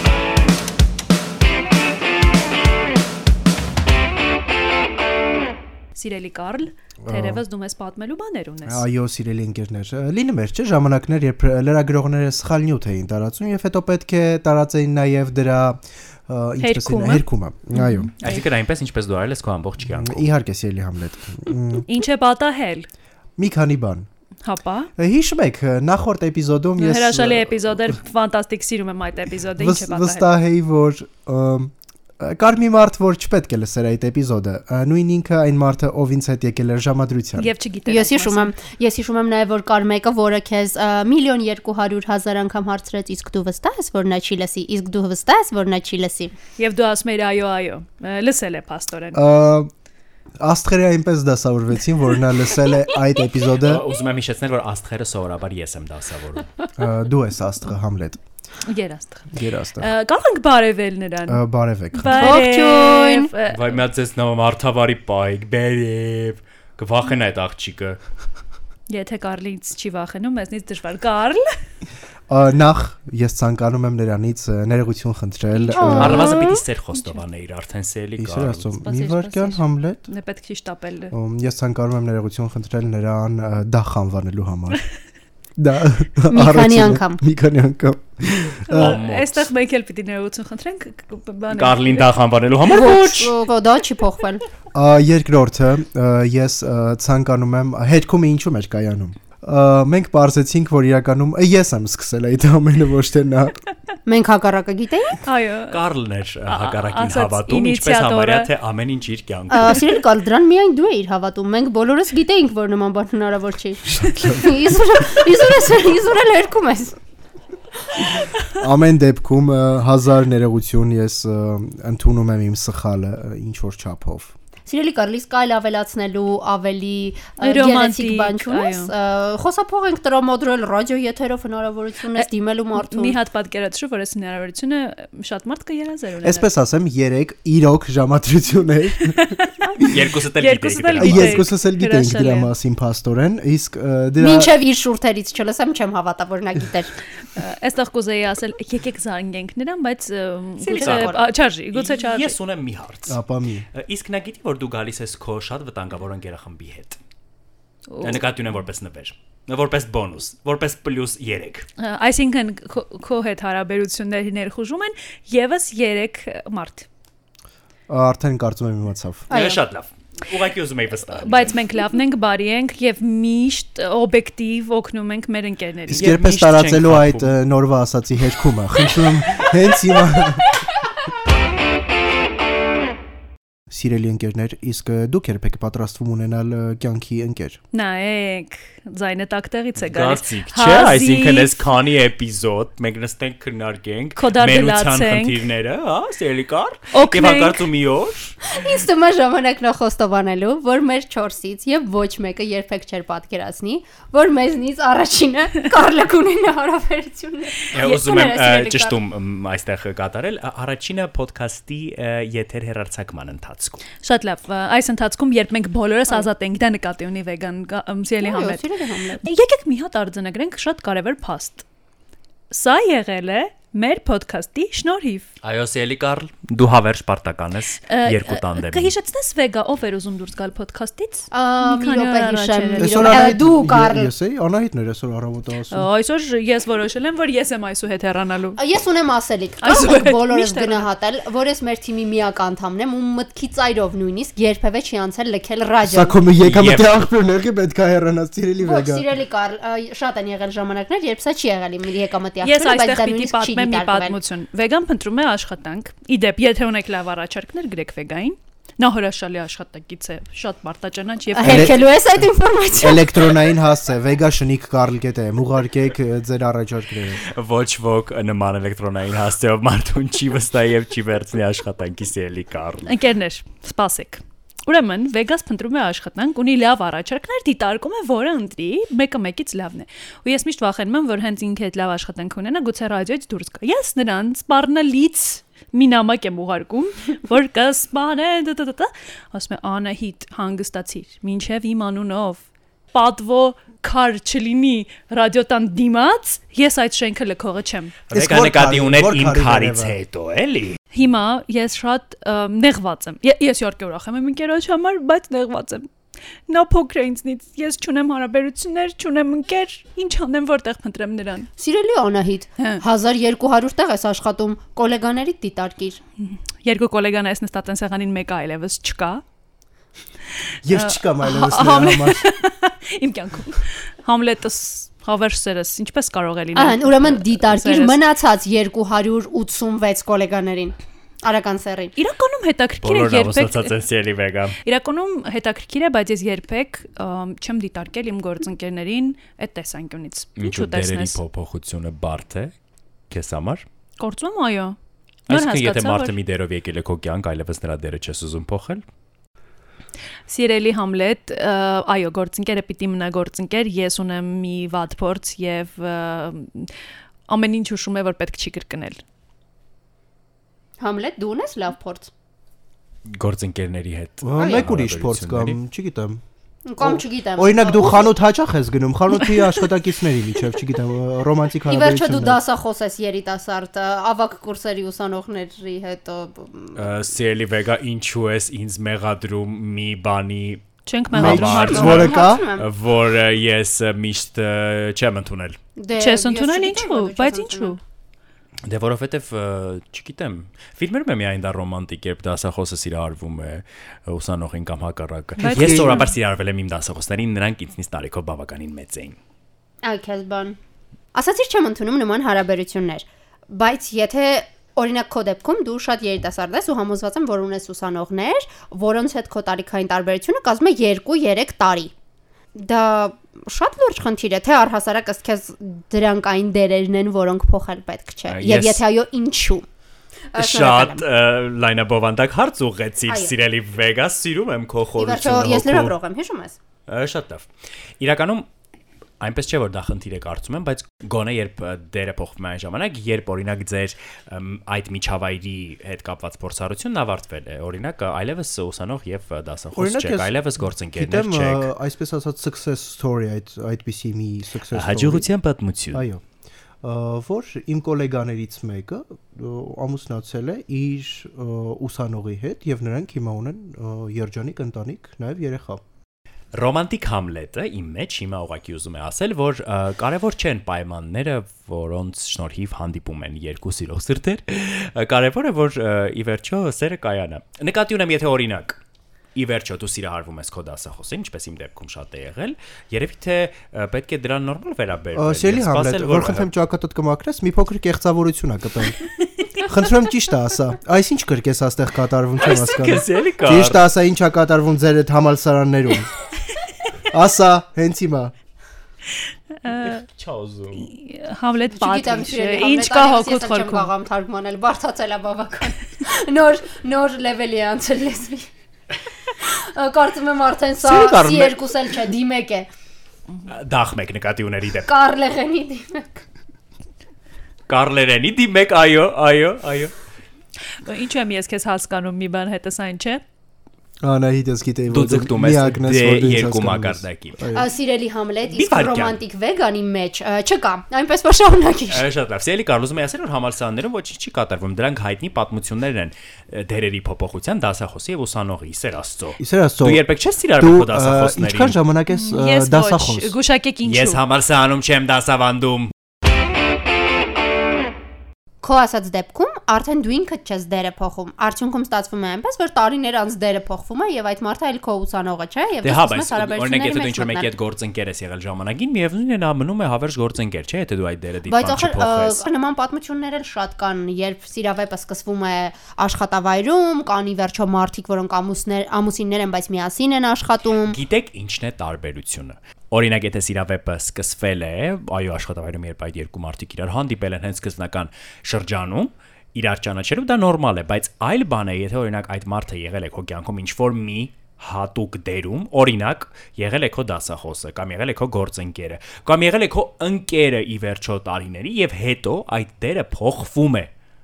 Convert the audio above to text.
Սիրելի Կարլ, թերևս դու մեզ պատմելու բաներ ունես։ Այո, սիրելի ընկերներ, լինում էր, չէ՞, ժամանակներ, երբ լրագրողները սխալ նյութ էին տարածում եւ հետո պետք է տարածեին նաեւ դրա ը, ինչպես են հերքումը։ Այո։ Այսինքն այնպես ինչպես դու արել ես քո ամբողջ կյանքում։ Իհարկե, սիրելի Համլետ։ Ինչ է պատահել։ Մի քանի բան։ Հապա։ Հիշում եք, նախորդ էպիզոդում ես Հրաշալի էպիզոդ էր, ֆանտաստիկ սիրում եմ այդ էպիզոդը, ինչ է վս- պատահել։ վստահ էի, որ ըմ, կար մի մարդ, որ չպետք է լսեր այդ էպիզոդը։ ը, Նույն ինքը այն մարդը, ով ինձ հետ եկել էր ժամադրության։ Եվ չգիտեմ։ Ես հիշում եմ, ես հիշում եմ նաև որ կար մեկը, որը քեզ ա, միլիոն 200 հազար անգամ հարցրեց, իսկ դու վստահ ես, որ նա չի լսի, իսկ դու վստահ ես, որ նա չի լսի։ Եվ դու ասում ես այո, այո։ ը, Լսել է փաստորեն։ Ա, Աստղերը այնպես դասավորվեցին, որ նա լսել է այդ էպիզոդը։ Ուզում եմ հիշեցնել, որ աստղերը սովորաբար ես եմ դասավորում։ ը, Դու ես Աստղը Համլետ։ Երաստղ։ ը, Գերաստղ։ Կարող ենք բարևել նրան։ Ա, Բարևեք։ Ողջույն։ ը, Վայ մի հատ ձեզ նամա արթավարի պայք, բերև։ Կվախենա այդ աղջիկը։ Եթե Կարլից չի վախենում, մեզնից դժվար Կարլ։ Ա, Նախ ես ցանկանում եմ նրանից ը, ներողություն խնդրել։ ը, Առավոտը պիտի ծեր խոստովանեիր արդեն սելի Իսեր կար։ աստծո, մի սպասիր, վարքյան սպասիր։ Համլետ։ Նա պետք չի շտապել։ ում, Ես ցանկանում եմ ներողություն խնդրել նրան ը, դախ անվանելու համար։ Դա Մի քանի առողջին է, անգամ։ Մի քանի անգամ։ Ամոթ։ Այստեղ մենք էլ պիտի ներողություն խնդրենք կ- կ- բանը։ Կարլին դա խանվանելու համար ոչ։ Ոչ, դա չի փոխվել։ Ա, Երկրորդը ը, ես ը, ցանկանում եմ հետքումը ինչու՞ մեր կայանում։ Ա, Մենք բարձեցինք, որ իրականում ը, ես եմ սկսել այդ ամենը ոչ թե նա։ Մենք հակառակը գիտեինք։ Այո։ Կարլն էր ա, հակառակին ասաց հավատում, ինչպես ինիցիատորը։ համարյա թե ամեն ինչ իր ա, կյանքում։ Սիրելի Կարլ, դրան միայն դու էիր հավատում։ Մենք բոլորս գիտեինք, որ նման բան հնարավոր չի։ Իզուր, իզուր ես, իզուր էլ երկում ես։ Ամեն դեպքում ը, հազար ներողություն ես ը, ընդունում եմ իմ սխալը ինչ որ չափով։ Սիրելի Կարլ, իսկ այլ ավելացնելու ավելի ա, Ռոմանտիկ, գեղեցիկ բան չունես։ այո։ Ա, Խոսափող ենք տրամադրել ռադիո եթերով հնարավորություն ես դիմելու Մի մարդուն։ հատ պատկերացրու, որ այս հնարավորությունը շատ մարդ կերազեր ունենա։ Այսպես ասեմ 3 իրոք ժամադրություն է։ Երկուսը դեռ Երկուսը գիտեիք։ Երկուսս էլ գիտենք էլ գիտեիք։ Հրաշալի դրա մասին։ դրա է։ մասին փաստորեն, իսկ ը, դրա Մինչև իր շուրթերից չլսեմ, չեմ հավատա, որ նա գիտեր։ Այստեղ կուզեի ասել, եկեք զանգենք նրան, բայց ը, գուցե Կարո։ ա, չարժի, գուցե չարժի։ Ես ունեմ մի հարց։ ապա մի։ Իսկ նա գիտի, որ դու գալիս ես քո շատ վտանգավոր ընկերախմբի հետ։ Նկատի ունեմ որպես նվեր, որպես բոնուս, որպես պլյուս 3։ Ա, Այսինքն քո- քո հետ հարաբերությունների ներխուժում են եւս 3 մարդ։ Արդեն կարծում եմ իմացավ։ Այո։ Շատ լավ։ Ուղղակի ուզում եի վստահ։ Բայց մենք լավն ենք, բարի ենք եւ միշտ օբյեկտիվ օգնում ենք մեր ընկերներին։ Իսկ երբ Եվ ես միշտ չենք տարածելու այդ խաբում։ ը, նորվա ասացի հերքումը, խնդրում եմ հենց հիմա Սիրելի ընկերներ, իսկ ը, դուք երբեք պատրաստվում ունենալ ը, կյանքի ընկեր։ Նայեք, ձայնը տակտեղից է գալիս։ Գացիկ, չէ, Հազիվ այսինքն այս քանի էպիզոդ մենք նստենք քննարկենք Քոդարդը լացենք։ խնդիրները, հա, սիրելի կար։ Եվ Օգնենք։ հակարդու մի օր Ինձ թվում է ժամանակն է խոստովանելու, որ մեր 4-ից եւ ոչ մեկը երբեք չէր պատկերացնի, որ մեզնից առաջինը Կարլը կունենա հարաբերություններ։ Ես Ես ուզում եմ ա, կուներ, սիրելի Կարլ։ ճշտում մ, այստեղ կատարել ա, առաջինը ոդքասթի եթեր հերարցակման ընթացքում։ Շատ լավ, ա, այս ընթացքում երբ մենք բոլորս ազատ ենք, դա նկատի ունի վեգան գա- ըմ, սիրելի Այո, համետ։ սիրելի Համլետ։ Եկեք մի հատ արձանագրենք շատ կարևոր փաստ։ Սա եղել է մեր ոդքասթի շնորհիվ։ Այո, սիրելի Կարլ, դու հավերժ պարտական ես երկու տանդեմ։ Կհիշեցնես Վեգա, ով էր ուզում դուրս գալ ոդքասթից։ Ա, Մի Մի քանի րոպե օր առաջ հիշեմ, էր մի Այսօր րոպե։ Ա, Անահիտ- Դու ե- Կարլ։ Ես էի, Անահիտն էր այսօր առավոտը ասում։ Այսօր ես որոշել եմ, որ ես եմ այսուհետ հեռանալու։ Ես ունեմ ասելիք։ Այսօր Այսօր այդ բոլորս միշտ է գնահատել, որ ես մեր թիմի միակ անդամն եմ ու մտքի ծայրով նույնիսկ երբևէ չի անցել լքել ռադիո։ Սա քո մի եկամտի Եվ- աղբյուրներ է պետք է հեռանաց սիրելի Ոչ, վեգա։ սիրելի Կարլ, ա, շատ են եղել ժամանակներ, երբ սա չի եղել իմ եկամտի Ես ախտը, բայց այստեղ դա պիտի նույնիսկ չի պատմեմ մի դիտարկվել։ պատմություն։ Վեգան փնտրում է աշխատանք։ Իդեպ, եթե ունեք լավ առաջարկներ, գրեք Վեգային։ Նա հրաշալի աշխատակից է, շատ մարտաճանաչ եւ Հերքելու ես այդ ինֆորմացիան։ Էլեկտրոնային հասցե Vega շնիկ Karl.get-ը ուղարկեք ը, ձեր առաջարկները։ Ոչ ոք նման էլեկտրոնային հաստեով մարդուն չի վստահ եւ չի վերցնի աշխատանքի սիրելի Կարլ։ Ընկերներ, սպասեք։ Ուրեմն Վեգաս փնտրում է աշխատանք, ունի լավ առաջարկներ, դիտարկում է, որը ընտրի, մեկը մեկից լավն է։ Ու ես միշտ վախենում եմ, որ հենց ինքը այդ լավ աշխատանք ունենա, գուցե ռադիոից դուրս գա։ Ես նրան սպառնալից մի նամակ եմ ուղարկում, որ կսպանե դդդդ, ասում է Անահիտ, հանգստացիր, ինչև իմ անունով պատվո քար չլինի ռադիոտան դիմաց, ես այդ շենքը լքողը չեմ։ Իսկ Ռեկա որ նկատի քարի- ուներ որ իմ քարի քարից ներևը։ հետո, էլի։ Հիմա ես շատ ը, նեղված եմ։ Ե- Ես իհարկե ուրախ եմ իմ ընկերոջ համար, բայց նեղված եմ։ Նա փոքր է ինձնից։ Ես չունեմ հարաբերություններ, չունեմ ընկեր, ինչ անեմ, որտեղ փնտրեմ նրան։ Սիրելի Անահիտ, Հա։ 1200 տեղ ես աշխատում, գոլեգաներիդ դիտարկիր։ Երկու կոլեգան այս նստած են սեղանին մեկը այլևս չկա Եվ չկա մայլովս հա- նրա համլե- համար։ իմ կյանքում։ Համլետս հավերսերս ինչպես կարող է լինել։ Ահա, ուրեմն դիտարկիր Սերս։ մնացած 286 գոլեգաներին։ Արական սերին։ Իրականում հետաքրքիր է Բոլորը երբեք հավասարացած են սիրելի վեգա։ Իրականում հետաքրքիր է, բայց ես երբեք ըմ, չեմ դիտարկել իմ գործընկերներին այդ տեսանկյունից։ Ինչու դերերի տեսնես։ փոփոխությունը բարդ է քեզ համար։ Գործում այո։ Նոր Այսինքն եթե հասկացա, մարդը որ մի դերով եկել է քո կյանք, այլևս նրա դերը չես ուզում փոխել, Սիրելի Համլետ, ը, այո, գործընկերը պիտի մնա գործընկեր, ես ունեմ մի վատ փորձ եւ ը, ամեն ինչ հուշում է, որ պետք չի կրկնել։ Համլետ, դու ունես լավ փորձ։ գործընկերների հետ։ Ա, Մեկ ուրիշ փորձ կամ, հարաբերությունների։ չգիտեմ։ Կամ չգիտեմ։ Օրինակ դու խանութ հաճախ ես գնում, խանութի աշխատակիցների միջև, չգիտեմ, ռոմանտիկ Ի վերջո դու հարաբերություններ։ դասախոս ես երիտասարդ, ավակ կուրսերի ուսանողների հետ։ ը, Ա, Սիրելի վեգա, ինչու ես ինձ մեղադրում մի բանի, Չենք Մեջ, մեղադրում Համարտ, մարդուն։ Որը կա։ հարցում եմ։ որը ես ը, միշտ ը, չեմ ընդունել։ Դե, ես Չես ընդունել չգիտեմ, ինչու, որ չես բայց ընդունել։ ինչու։ Դե որովհետև ը, չգիտեմ, ֆիլմերում է միայն դա ռոմանտիկ, երբ դասախոսը սիրարվում է ուսանողին կամ հակառակը։ Բայց Ես չէ։ սովորաբար սիրարվել եմ իմ դասախոսներին, նրանք ինձնից տարիքով բավականին մեծ էին։ Այ քեզ բան։ Ասացիր չեմ ընդունում նման հարաբերություններ, բայց եթե օրինակ քո դեպքում դու շատ երիտասարդ ես ու համոզված եմ, որ ունես ուսանողներ, որոնց հետ քո տարիքային տարբերությունը կազմում է 2-3 տարի։ Դա շատ լուրջ խնդիր է, թե առհասարակ ըստ քեզ դրանք այն դերերն են, որոնք փոխել պետք չէ։ Այ, Եվ ես- եթե այո, ինչու։ Ա, շնորհակալ Շատ եմ։ ը, լայնաբովանդակ հարց ուղեցիր, Այո։ սիրելի Վեգա, սիրում եմ քո Ի վերջո խորությունը։ ես լրագրող եմ, հիշում ես։ Ա, Շատ լավ։ Իրականում այնպես չէ որ դա խնդիր է կարծում եմ, բայց գոնե երբ ը, դերը փոխվում է այն ժամանակ, երբ օրինակ ձեր ըմ, այդ միջավայրի հետ կապված փորձառությունն ավարտվել է, օրինակ ը, այլևս ուսանող եւ ը, դասախոս Օրինակ, չեք, ես այլևս գործընկերներ Գիտեմ, չեք։ ա, այսպես ասած success story այդ այդպիսի մի success story։ Հաջողության պատմություն։ Այո։ ա, Որ իմ գոլեգաներից մեկը ա, ամուսնացել է իր ա, ուսանողի հետ եւ նրանք հիմա ունեն ա, երջանիկ ընտանիք, նաեւ երեխա։ Ռոմանտիկ Համլետը իմ մեջ հիմա ուղակի ուզում է ասել, որ ը, կարևոր չեն պայմանները, որոնց շնորհիվ հանդիպում են երկու սիրո սրտեր։ Ը, Կարևորը որ ը, ի վերջո սերը կայանա։ Նկատի ունեմ, եթե օրինակ Ի վերջո դու սիրահարվում ես քո դասախոսին, ինչպես իմ դեպքում շատ է եղել, երևի թե ը, պետք է դրան նորմալ Ա, վերաբերվել։ Սիրելի եւ Համլետ, սպասել, որ խնդրեմ ճակատդ կմաքրես, մի փոքր կեղծավորություն ա կտել։ Խնդրեմ ճիշտ ասա։ Այս ինչ կրկես աստեղ կատարվում չեմ հասկանում։ Այսինքն սիրելի կա։ Ճիշտ ասա, ինչա կատարվում ձեր այդ համալսարաններում։ Ասա, հենց հիմա։ Չաուզում։ Համլետ Չգիտեմ, պատմի։ սիրելի Ինչ Համլետ, կա հոգուտ այլևս ես էլ չեմ խորքում։ Կարողամ թարգմանել, բարձացել է բավական։ Նոր նոր լեվելի է անցել լեզվի։ Ա, Կարծում եմ արդեն սա Սիրելի Կարմ, մե- C2-ս էլ չէ, D1 է։ Դախ մեկ նկատի ուների դեպք։ Կարլեղենի D1։ Կարլերենի դի մեկ, այո, այո, այո։ Ինչու եմ ես քեզ հասկանում, մի բան հետս այն չէ։ Անահիտ ես գիտեի, Դու որ ձգտում ես միակն ես, դե որ դու ինձ երկու հասկանում ես։ մակարդակի։ Ա, Սիրելի Համլետ, Մի իսկ վայրկյան։ ռոմանտիկ վեգանի մեջ ա, չկա։ Այնպես որ շարունակիր։ Այո, շատ լավ։ Սիրելի Կարլոս, ում եմ ասել, որ համալսարաններում ոչինչ չի կատարվում։ Դրանք հայտնի պատմություններն են ը, դերերի փոփոխության, դասախոսի եւ ուսանողի, Սեր Աստծո։ Իսեր Աստծո, Դու երբեք չես սիրարվել Դու քո ա, ինչքան դասախոսներին։ ժամանակ ես ա, Ես ոչ, դասախոս։ գուշակեք ինչու։ Ես համալսարանում չեմ դասավանդում։ Քո ասած դեպքում արդեն դու ինքդ չես դերը փոխում։ Արդյունքում ստացվում է այնպես, որ տարիներ անց դերը փոխվում է եւ այդ մարդը այլ քո ուսանողը չէ, Դե եւ դու հա, բայց օրինակ ստացվում ես հարաբերությունների եթե դու ինչ-որ մեկի մեջ մտնել։ հետ գործընկեր ես եղել ժամանակին, միևնույնն է նա մնում է հավերժ գործընկեր, չէ՞, եթե դու այդ դերը Բայց դիտում ախր չփոխես։ ա, նման պատմություններ էլ շատ կան, երբ սիրավեպը սկսվում է աշխատավայրում, կան ի վերջո մարդիկ, որոնք ամուսներ, ամուսիններ են, բայց միասին են աշխատում։ Գիտեք ինչն է տարբերությունը։ Օրինակ, եթե սիրավեպը սկսվել է, այո, աշխատավայրում երբ այդ երկու մարդիկ իրար հանդիպել են հենց սկզբնական շրջանում, իրար ճանաչելու դա նորմալ է, բայց այլ բան է, եթե օրինակ այդ մարդը եղել է քո կյանքում ինչ որ մի հատուկ դերում, օրինակ, եղել է քո դասախոսը կամ եղել է քո գործընկերը, կամ եղել է քո ընկերը ի վերջո տարիների եւ հետո այդ դերը փոխվում է։